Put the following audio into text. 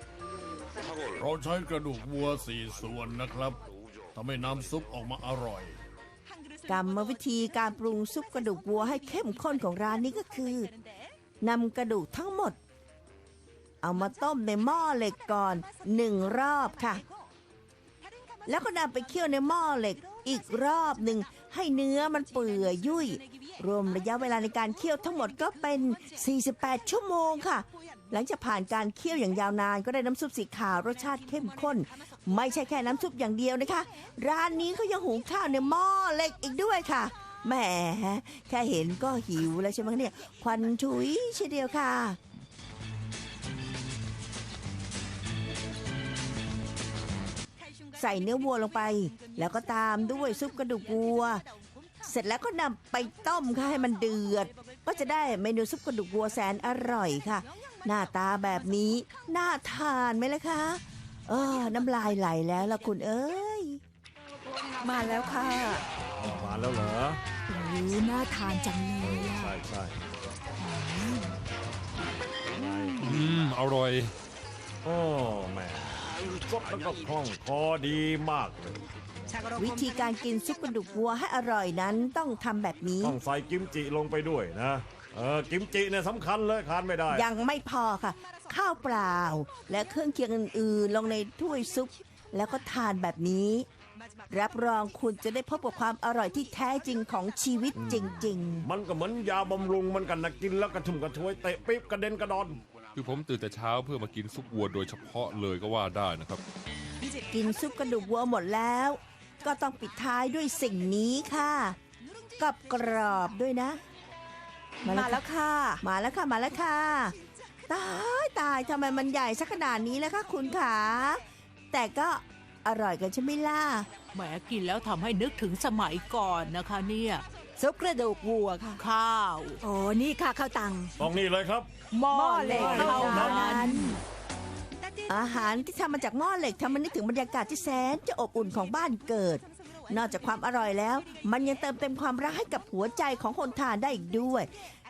เราใช้กระดูกวัวสี่ส่วนนะครับทำให้น้ำซุปออกมาอร่อย กรรมวิธีการปรุงซุปกระดูกวัวให้เข้มข้นของร้านนี้ก็คือนำกระดูกทั้งหมด เอามาต้มในหม้อเหล็กก่อนหนึ่งรอบค่ะ แล้วก็นำไปเคี่ยวในหม้อเหล็กอีกรอบหนึ่งให้เนื้อมันเปื่อยยุ่ยรวมระยะเวลาในการเคี่ยวทั้งหมดก็เป็น 48 ชั่วโมงค่ะ หลังจากผ่านการเคี่ยวอย่างยาวนานก็ได้น้ำซุปสีขาวรสชาติเข้มข้น ไม่ใช่แค่น้ำซุปอย่างเดียวนะคะ ร้านนี้เขายังหุงข้าวในหม้อเล็กอีกด้วยค่ะแหมแค่เห็นก็หิวแล้วใช่ไหมเนี่ยควันฉุยเชียวเดียวค่ะใส่เนื้อวัวลงไป แล้วก็ตามด้วยซุปกระดูกวัว เสร็จแล้วก็นำไปต้มค่ะให้มันเดือด ก็จะได้เมนูซุปกระดูกวัวแสนอร่อยค่ะ หน้าตาแบบนี้น่าทานไหมล่ะคะเออน้ำลายไหลแล้วล่ะคุณเอ้ย มาแล้วค่ะมาแล้วเหรอโอ้น่าทานจังเลยอะใช่ใช่ไงอืมอร่อยโอ้แหม่สดแล้วก็คล่องคอดีมากเลยวิธีการกินซุปกระดูกวัวให้อร่อยนั้นต้องทำแบบนี้ ต้องใส่กิมจิลงไปด้วยนะ เออกิมจิเนี่ยสำคัญเลยขาดไม่ได้ ยังไม่พอค่ะ ข้าวเปล่า และเครื่องเคียงอื่นๆ ลงในถ้วยซุป แล้วก็ทานแบบนี้ รับรองคุณจะได้พบกับความอร่อยที่แท้จริงของชีวิตจริง มันก็เหมือนยาบำรุงเหมันกันนะกินแล้วกระชุ่มกระชวยเตะปี๊บกระเด็นกระดอนคือผมตื่นแต่เช้าเพื่อมากินซุปวัวโดยเฉพาะเลยก็ว่าได้นะครับ ๆ กินซุปกระดูกวัวหมดแล้ว ก็ต้องปิดท้ายด้วยสิ่งนี้ค่ะกับกรอบด้วยนะ มาแล้วค่ะ มาแล้วค่ะมาแล้วค่ะ ตายตายทำไมมันใหญ่สักขนาดนี้แล้วคะคุณขาแต่ก็อร่อยกันใช่ไหมล่ะแหมกินแล้วทำให้นึกถึงสมัยก่อนนะคะเนี่ย ซุปกระดูกวัวค่ะ ข้าวโอ้นี่ค่ะข้าวตังต้องนี่เลยครับ หม้อหม้อเหเหล็ล็กกเท่าเท่านั้นนั้น อาหารที่ทำมาจากหม้อเหล็กทำมันนึกถึงบรรยากาศที่แสนจะอบอุ่นของบ้านเกิด นอกจากความอร่อยแล้ว มันยังเติมเต็มความรักให้กับหัวใจของคนทานได้อีกด้วย